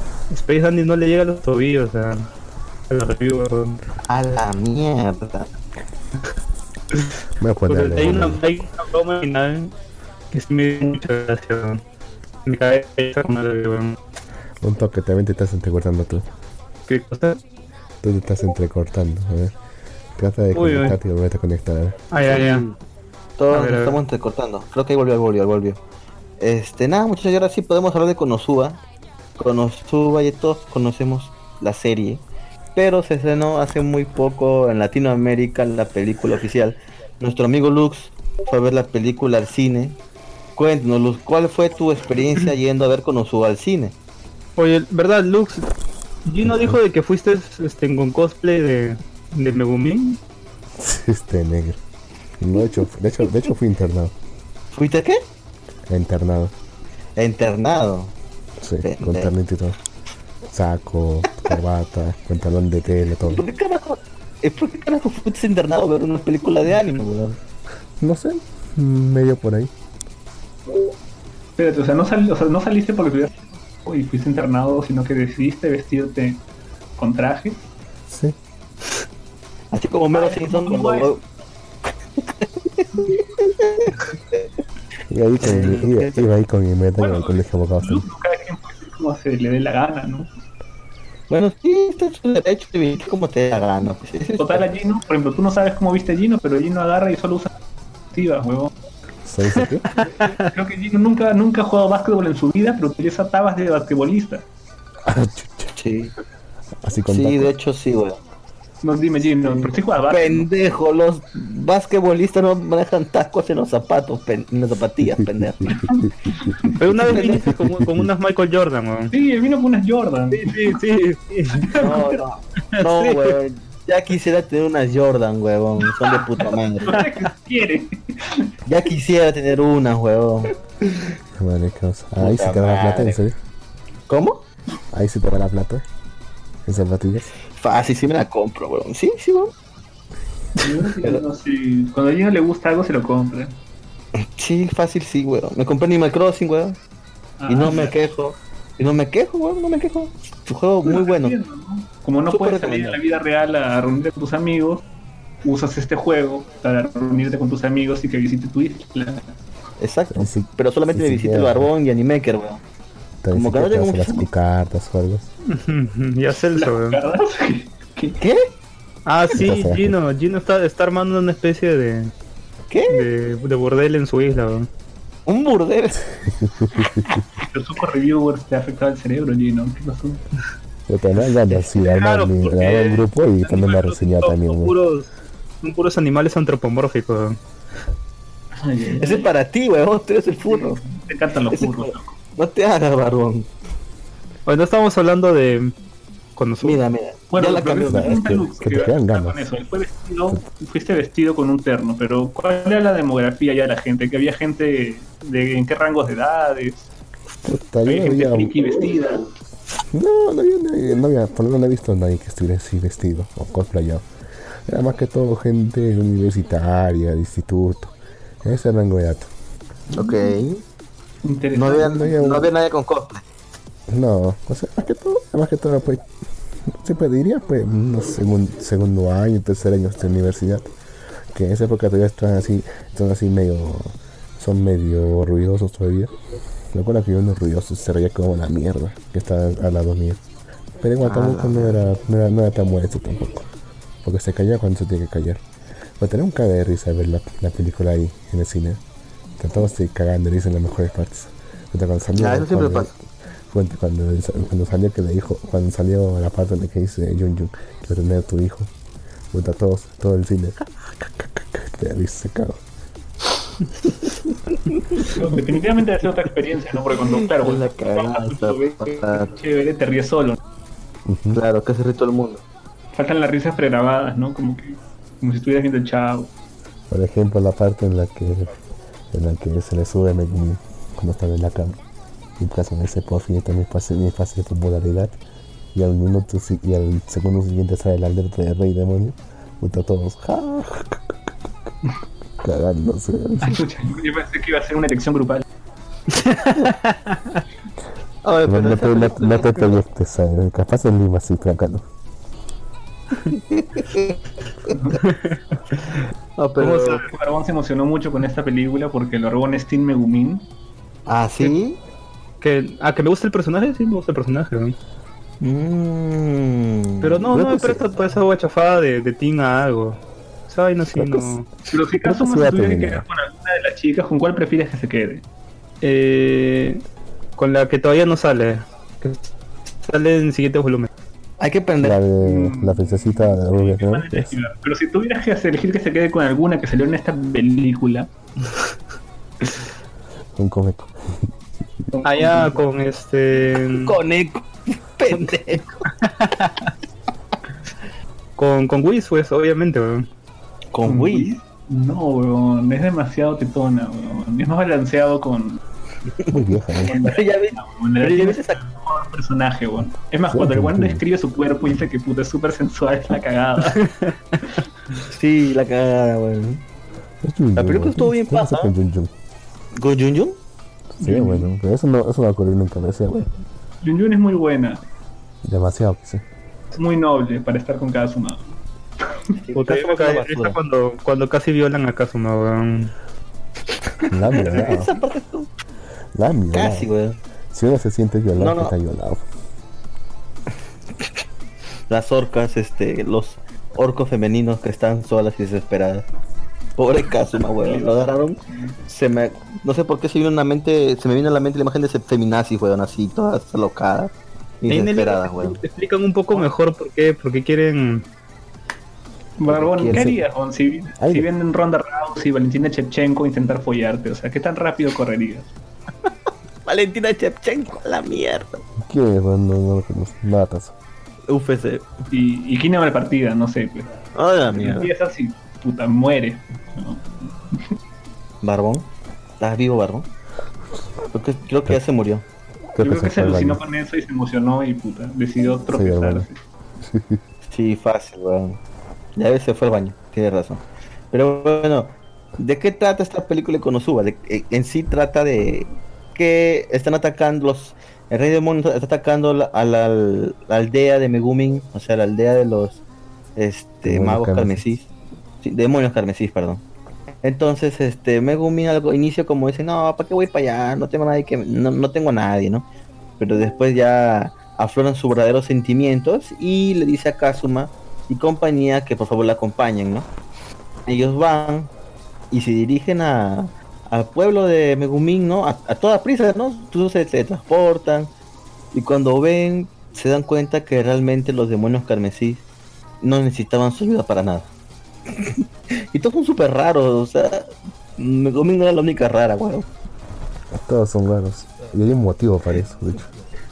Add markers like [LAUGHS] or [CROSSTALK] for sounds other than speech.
Space Dandy no le llega a los tobillos a, a la review. A la mierda. Voy a ponerle. hay una, hay una broma final que sí me dio mucha gracia. Me cae esa con la review. Un toque, también te estás entrecortando tú. ¿Qué cosa? Tú te estás entrecortando. A ver. Trata de Uy, conectarte y volverte a conectar. A ver. Ah, ya, ya. Todos A ver, nos estamos entrecortando. Creo que ahí volvió, volvió, volvió. Este, nada, muchachos, y ahora sí podemos hablar de Konosuba. Konosuba, ya todos conocemos la serie. Pero se estrenó hace muy poco en Latinoamérica la película oficial. Nuestro amigo Lux fue a ver la película al cine. Cuéntanos, Lux, ¿cuál fue tu experiencia yendo a ver Konosuba al cine? Oye, ¿verdad, Lux? Gino dijo de que fuiste este, con cosplay de, de Megumin. [LAUGHS] Este negro. No, de hecho, de hecho, de hecho fui internado. ¿Fuiste a qué? Internado. Internado. Sí, con ternito y todo. Saco, corbata, [LAUGHS] pantalón de tela, todo. ¿Por qué carajo, ¿por qué carajo fuiste internado a ver una película de anime, weón? No sé, medio por ahí. Espérate, o sea, no, sal- o sea, no saliste porque tuvieras y fuiste internado, sino que decidiste vestirte con traje. Sí. Así como Mero Simpson cuando... [LAUGHS] Y ahí con, mi- iba, iba ahí con mi meta en el colegio abogado. Cada quien puede como se le dé la gana, ¿no? Bueno, sí, está en su derecho de vivir como te dé la gana. Pues, es- Total a Gino, por ejemplo, tú no sabes cómo viste a Gino, pero Gino agarra y solo usa activas, huevón. ¿Sabes qué? [LAUGHS] Creo que Gino nunca, nunca ha jugado básquetbol en su vida, pero utiliza tabas de basquetbolista. Ah. Sí, Así con sí, tacos. de hecho sí, güey. No dime Gino, pero sí juega. Pendejo, los basquetbolistas no manejan tacos en los zapatos, pen- en las zapatillas, [LAUGHS] pendejo. Pero una vez viniste con, con unas Michael Jordan, weón. Sí, vino con unas Jordan. Sí, sí, sí. sí. No, no, [LAUGHS] no, Sí. güey. Ya quisiera tener unas Jordan, huevón. Son de puta madre. [LAUGHS] Ya quisiera tener unas, huevón. Madre. Ahí Puta sí te da la plata, en serio. ¿Cómo? Ahí sí te da la plata. En zapatillas. Fácil, sí me la compro, huevón. Sí, sí, huevón. Sí. Cuando a Gino le gusta algo, se lo compra. Sí, fácil, sí, huevón. Me compré Animal Crossing, huevón. Y no Ah, me quejo. Y no me quejo, huevón, no me quejo. Su juego muy bueno. entiendo, ¿no? Como no Súper puedes salir en la vida real a reunirte con tus amigos, usas este juego para reunirte con tus amigos y que visite tu isla. Exacto. Pero solamente sí, me sí, visita el ya. barbón y Animaker, weón. Como que no tengo las o algo. [LAUGHS] ya Celso, weón. ¿Verdad? ¿Qué? ¿Qué? Ah, sí, Gino. Gino está, está armando una especie de, ¿Qué? de, de bordel en su isla, weón. Un burdel. [LAUGHS] Los super reviewers te ha afectado el cerebro, Gino. ¿Qué pasó? Pero dan ganas, sí, de armar, mi- grupo y también la animales reseña son- también, son güey. puros, son puros animales antropomórficos. Ay, Ese es para ti, weón. Tú eres el furro. Te encantan los furros, loco. No te hagas, barbón. Bueno, estamos hablando de cuando su- Mira, mira. Bueno, ya la me es que- Lux, que ganas. eso. Él fue vestido, fuiste vestido con un terno, pero ¿cuál era la demografía ya de la gente? ¿Que había gente de en qué rangos de edades? Puta, ¿Había gente había, friki vestida? no, no había, nadie- no había, por lo menos no he visto a nadie que estuviera así vestido o cosplayado. Era más que todo gente universitaria, de instituto. Ese rango de edad. Ok. Interesante. No había, No había- no había nadie con cosplay. No, o sea, más que todo, más que todo, pues, se diría, pues, no segun- segundo año, tercer año de universidad, que en esa época todavía están así, están así medio, son medio ruidosos todavía. Me acuerdo que uno ruidoso se reía como la mierda, que está al lado mío. Pero igual tampoco la no era, no era, no era tan molesto tampoco, porque se calla cuando se tiene que callar. Pero tenía un caga de risa ver la, la película ahí en el cine. Tratamos de cagando de risa en las mejores partes. Cuando salió, Ah, eso siempre cuando- pasa. Cuando, cuando, cuando salió que le dijo, cuando salió la parte donde que dice Jun Jun a tener a tu hijo, puta todos, todo el cine, [LAUGHS] te risa, se cagó. Definitivamente debe ser otra experiencia, ¿no? Porque cuando, claro, Es la cagada, chévere, te ríes solo. Claro, que se ríe todo el mundo. Faltan las risas pregrabadas, ¿no? Como que, como si estuvieras viendo el chavo. Por ejemplo, la parte en la que en la que se le sube Megumi cuando están en la cama. Y pues en ese por fin está mi fase, mi fase de popularidad. Y al minuto si- y al segundo siguiente sale el alerta de Rey Demonio. Puta todos, ja, [LAUGHS] cagándose. Escucha, Yo pensé que iba a ser una elección grupal. [LAUGHS] A ver, No, pero no, te, no, no te ¿sabes? capaz en Lima sí, pero acá no. [LAUGHS] No, pero... ¿Cómo sabes que Barbón se emocionó mucho con esta película? Porque lo robó en Steam Megumin. Ah, ¿sí? Que, ah, que me gusta el personaje, sí me gusta el personaje, weón. Mm. Pero no, no me presta por esa guachafada de, de Teen a algo. Esa vaina sí no. Pero si Creo caso que más a se tuviera que quedar con alguna de las chicas, ¿con cuál prefieres que se quede? Eh, con la que todavía no sale. Que sale en el siguiente volumen. Hay que aprender. La de la princesita de rubia, ¿no? Pero si tuvieras que elegir que se quede con alguna que salió en esta película, Un comeco. Con- Allá con este. Con eco. [LAUGHS] Pendejo. Con, con Whis, pues, obviamente, weón. Con Wii. No, weón, es demasiado tetona, weón. Es más balanceado con, Muy vieja, ya ves, con la- pero ya ves esa... mejor personaje, weón. Es más, Sí, cuando el weón describe su cuerpo y dice que puta es súper sensual, es la cagada. [LAUGHS] Sí, la cagada, weón. La película estuvo bien ¿Qué pasa paja. con Jun Jun? Sí, bueno, pero eso no, eso no va a ocurrir nunca, me decía, bueno, Yun Yun es muy buena, demasiado que sí. es muy noble para estar con Kazuma. Puta, Sí, esa cuando, cuando casi violan a Kazuma, weón. La [LAUGHS] violado. Esa parte La violado. casi, weón. Si uno se siente violado, No, no. está violado. Las orcas, este, los orcos femeninos que están solas y desesperadas. Pobre Kazuma, weón. Lo agarraron. Se me, no sé por qué se vino en la mente, se me vino a la mente la imagen de ese feminazis, weón, así, todas alocadas y desesperadas, te- weón. te explican un poco mejor por qué, por qué quieren Barbón, ¿qué ¿Quién se- harías, Gon? Si, si vienen Ronda Rousey y Valentina Shevchenko a intentar follarte, o sea, ¿qué tan rápido correrías? [LAUGHS] Valentina Chepchenko, la mierda. ¿Quién es? Bueno, no, no lo conozco. Matas. UFC. Y, y quién la partida, no sé, pues. Ah, la Si mierda. empiezas y puta muere. Barbón. ¿Estás vivo, Barbón? Creo que, creo que ya se murió. Yo creo que se alucinó con eso y se emocionó y puta, decidió Sí, tropezarse. Sí, fácil, weón. Ya se fue al baño, tiene razón. Pero bueno, ¿de qué trata esta película de Konosuba? De- eh, en sí trata de que están atacando los... El rey demonio está atacando la- a la, la aldea de Megumin, o sea, la aldea de los este, Demonios magos carmesís. carmesís. Sí, demonios carmesís, perdón. Entonces, este, Megumin algo inicio como dice, no, ¿para qué voy para allá? No tengo nadie que, no, no tengo nadie, ¿no? Pero después ya afloran sus verdaderos sentimientos y le dice a Kazuma y compañía que por favor la acompañen, ¿no? Ellos van y se dirigen a, al pueblo de Megumin, ¿no? A, toda prisa, ¿no? Todos se, se transportan y cuando ven se dan cuenta que realmente los demonios carmesí no necesitaban su ayuda para nada. [LAUGHS] y todos son súper raros, o sea, Megumin no era la única rara, weón. Todos son raros. Y hay un motivo para eso, de hecho.